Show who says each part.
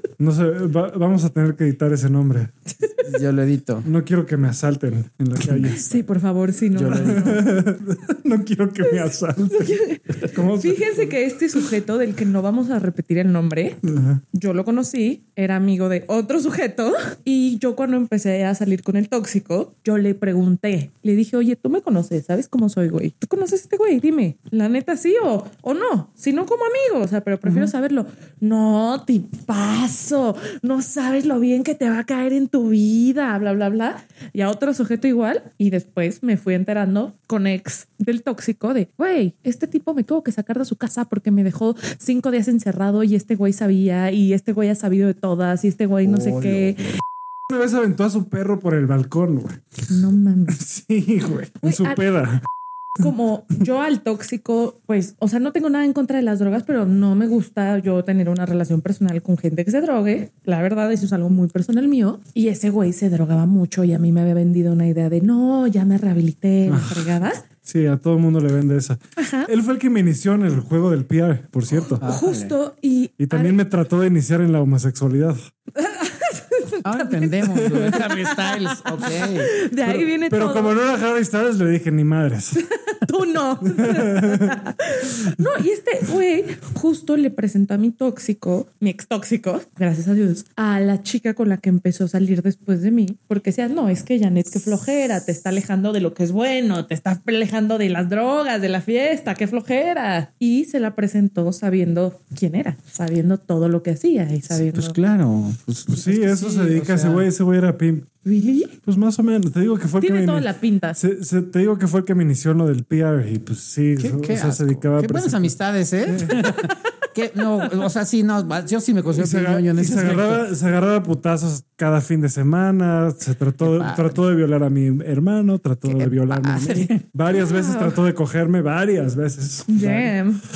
Speaker 1: No sé, va- vamos a tener que editar ese nombre.
Speaker 2: Yo lo edito.
Speaker 1: No quiero que me asalten en la calle.
Speaker 3: Sí, por favor, si no.
Speaker 2: Yo lo edito.
Speaker 1: No quiero que me asalten. ¿Cómo se-
Speaker 3: Fíjense que este sujeto del que no vamos a repetir el nombre, yo lo conocí, era amigo de otro sujeto y yo cuando empecé a salir con el tóxico, yo le pregunté, le dije, oye, tú me conoces, ¿sabes cómo soy, güey? ¿Tú conoces a este güey? Dime, la neta sí o, o no, si no como amigo, o sea, pero prefiero saberlo. No, te paso, no sabes lo bien que te va a caer en tu vida, bla, bla, bla. Y a otro sujeto igual. Y después me fui enterando con ex del tóxico de, güey, este tipo me tuvo que sacar de su casa porque me dejó cinco días encerrado y este güey sabía y este güey ha sabido de todas y este güey no sé
Speaker 2: Olo.
Speaker 3: qué.
Speaker 1: Una vez aventó a su perro por el balcón, güey.
Speaker 3: No mames.
Speaker 1: Sí, güey. En
Speaker 3: Güey,
Speaker 1: su
Speaker 3: al-
Speaker 1: peda.
Speaker 3: como yo al tóxico, pues, o sea, no tengo nada en contra de las drogas, pero no me gusta yo tener una relación personal con gente que se drogue. La verdad, eso es algo muy personal mío. Y ese güey se drogaba mucho y a mí me había vendido una idea de no, ya me rehabilité,
Speaker 1: Ah,
Speaker 3: me fregaba.
Speaker 1: Sí, a todo el mundo le vende esa.
Speaker 3: Ajá.
Speaker 1: Él fue el que me inició en el juego del PR, por cierto.
Speaker 2: Ah.
Speaker 3: Justo y,
Speaker 1: Y también me trató de iniciar en la homosexualidad.
Speaker 3: Ah,
Speaker 2: Ahora entendemos. güey. Harry Styles. Ok.
Speaker 3: de ahí viene
Speaker 1: Pero
Speaker 3: todo.
Speaker 1: como no era Harry Styles, le dije, ni madres.
Speaker 3: Tú no. no, y este güey justo le presentó a mi tóxico, mi ex tóxico, gracias a Dios, a la chica con la que empezó a salir después de mí, porque decía, no, es que Janet, qué flojera, te está alejando de lo que es bueno, te está alejando de las drogas, de la fiesta, qué flojera. Y se la presentó sabiendo quién era, sabiendo todo lo que hacía y sabiendo.
Speaker 2: Pues claro. Pues,
Speaker 1: Pues sí, eso se dedica
Speaker 2: o
Speaker 1: a ese
Speaker 2: sea,
Speaker 1: güey. Ese güey era pimp.
Speaker 3: ¿Really?
Speaker 1: Pues más o menos. Te digo que fue el que
Speaker 3: Tiene
Speaker 1: me
Speaker 3: toda
Speaker 1: ini-
Speaker 3: la pinta.
Speaker 1: se- se- Te digo que fue el que me inició en lo del PR. Y pues sí,
Speaker 2: Qué,
Speaker 1: o
Speaker 2: qué
Speaker 1: sea, se
Speaker 2: asco.
Speaker 1: dedicaba a
Speaker 2: Qué buenas
Speaker 1: presentar-
Speaker 2: amistades, ¿eh? Que no, o sea, sí, no, yo sí me
Speaker 1: Y
Speaker 2: considero
Speaker 1: se,
Speaker 2: ñoño en
Speaker 1: aga- y
Speaker 2: ese
Speaker 1: se
Speaker 2: aspecto.
Speaker 1: agarraba, se agarraba a putazos cada fin de semana. Se trató,
Speaker 2: padre.
Speaker 1: trató de violar a mi hermano, trató de violarme a mí.
Speaker 2: padre.
Speaker 1: Varias veces trató de cogerme, varias veces.
Speaker 3: Damn.